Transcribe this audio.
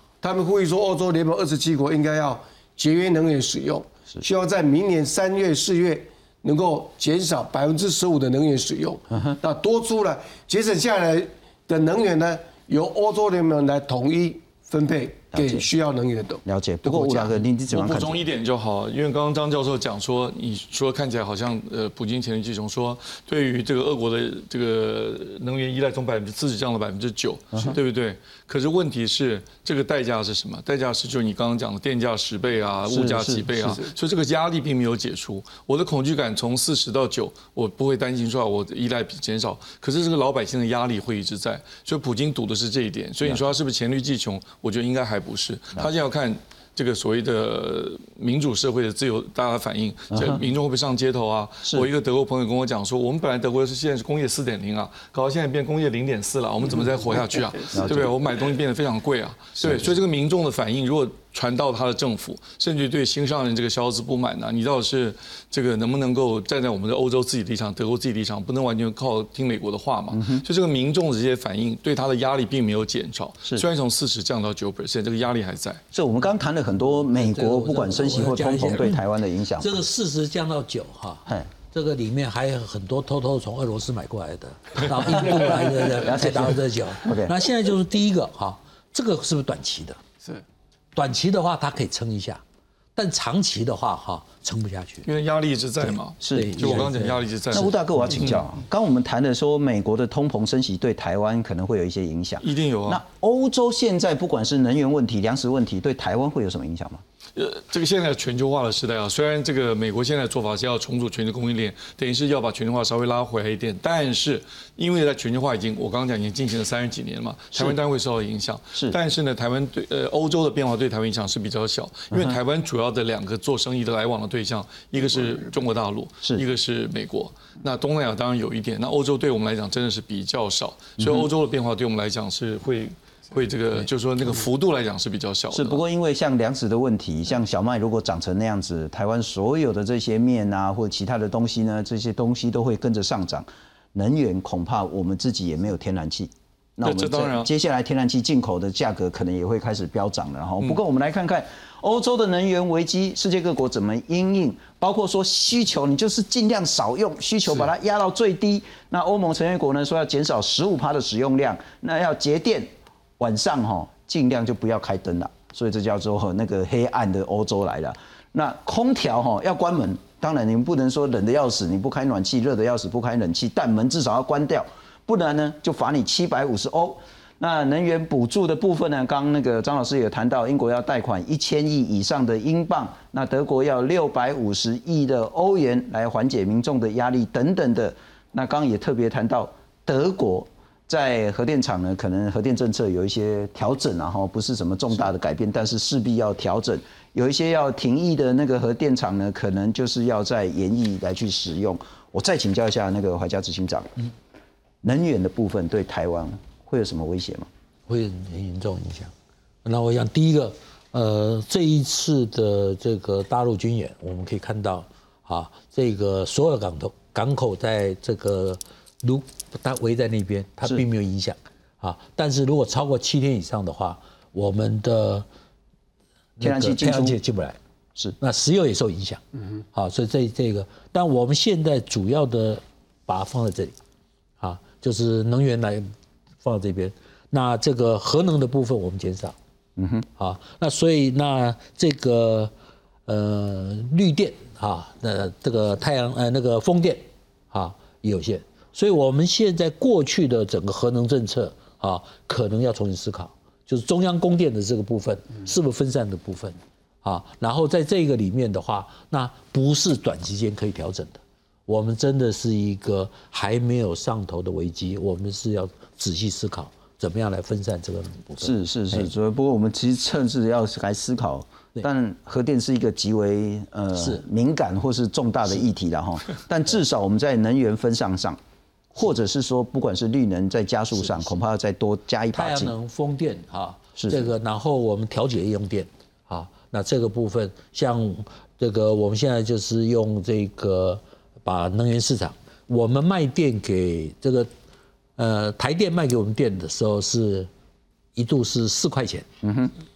他们呼吁说，欧洲联盟二十七国应该要节约能源使用，希望在明年三月四月能够减少百分之十五的能源使用，那多出来节省下来的能源呢，由欧洲联盟来统一分配给需要能源的。了解。不过吴大哥，你你怎么看？我补充一点就好，因为刚刚张教授讲说，你说看起来好像呃，普京黔驴技穷说，对于这个俄国的这个能源依赖从百分之四十降到百分之九，对不对？可是问题是，这个代价是什么？代价是就是你刚刚讲的电价十倍啊，物价几倍啊，所以这个压力并没有解除。我的恐惧感从四十到九，我不会担心说我依赖减少，可是这个老百姓的压力会一直在。所以普京赌的是这一点。所以你说他是不是黔驴技穷？我觉得应该还不是。他现在要看。这个所谓的民主社会的自由，大家反应，这民众会不会上街头啊？我一个德国朋友跟我讲说，我们本来德国是现在是工业四点零啊，搞到现在变工业零点四了，我们怎么再活下去啊？对不对？我买东西变得非常贵啊，对，所以这个民众的反应如果。传到他的政府，甚至对新上任这个肖兹不满呢？你到底是这个能不能够站在我们的欧洲自己立场、德国自己立场，不能完全靠听美国的话嘛？就这个民众的这些反应，对他的压力并没有减少，虽然从四十降到九 percent，这个压力还在。这我们刚谈了很多美国不管升息或通膨对台湾的影响。这个四十降到九哈，这个里面还有很多偷偷从俄罗斯买过来的，到印度来的，才达到这酒。那现在就是第一个哈，这个是不是短期的？是。短期的话，它可以撑一下，但长期的话，哈，撑不下去，因为压力一直在嘛。是，就我刚刚讲，压力一直在。那吴大哥，我要请教，刚我们谈的说，美国的通膨升息对台湾可能会有一些影响，一定有啊。那欧洲现在不管是能源问题、粮食问题，对台湾会有什么影响吗？呃，这个现在全球化的时代啊，虽然这个美国现在做法是要重组全球供应链，等于是要把全球化稍微拉回来一点，但是因为在全球化已经我刚刚讲已经进行了三十几年了嘛，台湾当然会受到影响。是，但是呢，台湾对呃欧洲的变化对台湾影响是比较小，因为台湾主要的两个做生意的来往的对象，一个是中国大陆，是一个是美国。那东南亚当然有一点，那欧洲对我们来讲真的是比较少，所以欧洲的变化对我们来讲是会。会这个就是说那个幅度来讲是比较小的。是不过因为像粮食的问题，像小麦如果长成那样子，台湾所有的这些面啊或者其他的东西呢，这些东西都会跟着上涨。能源恐怕我们自己也没有天然气，那我们接下来天然气进口的价格可能也会开始飙涨了哈。不过我们来看看欧洲的能源危机，世界各国怎么应应，包括说需求，你就是尽量少用，需求把它压到最低。那欧盟成员国呢说要减少十五帕的使用量，那要节电。晚上哈尽量就不要开灯了，所以这叫做那个黑暗的欧洲来了。那空调哈要关门，当然你们不能说冷的要死你不开暖气，热的要死不开冷气，但门至少要关掉，不然呢就罚你七百五十欧。那能源补助的部分呢，刚那个张老师也谈到，英国要贷款一千亿以上的英镑，那德国要六百五十亿的欧元来缓解民众的压力等等的。那刚刚也特别谈到德国。在核电厂呢，可能核电政策有一些调整，然后不是什么重大的改变，但是势必要调整。有一些要停役的那个核电厂呢，可能就是要在延役来去使用。我再请教一下那个怀家执行长，能源的部分对台湾会有什么威胁吗？会很严重影响。那我想第一个，呃，这一次的这个大陆军演，我们可以看到，啊，这个所有港头港口在这个。如它围在那边，它并没有影响啊。但是如果超过七天以上的话，我们的天然气天然气进不来，是那石油也受影响。嗯哼，好，所以这这个，但我们现在主要的把它放在这里，啊，就是能源来放在这边。那这个核能的部分我们减少。嗯哼，好，那所以那这个呃绿电啊，那这个太阳呃那个风电啊也有限。所以，我们现在过去的整个核能政策啊，可能要重新思考，就是中央供电的这个部分是不是分散的部分啊？然后在这个里面的话，那不是短期间可以调整的。我们真的是一个还没有上头的危机，我们是要仔细思考怎么样来分散这个部分。是是是，所以不过我们其实趁势要来思考，但核电是一个极为呃敏感或是重大的议题了哈。但至少我们在能源分散上。或者是说，不管是绿能在加速上，恐怕要再多加一把劲。太阳能、风电，啊，是这个。然后我们调节用电，啊，那这个部分，像这个，我们现在就是用这个把能源市场，我们卖电给这个，呃，台电卖给我们电的时候，是一度是四块钱，嗯哼。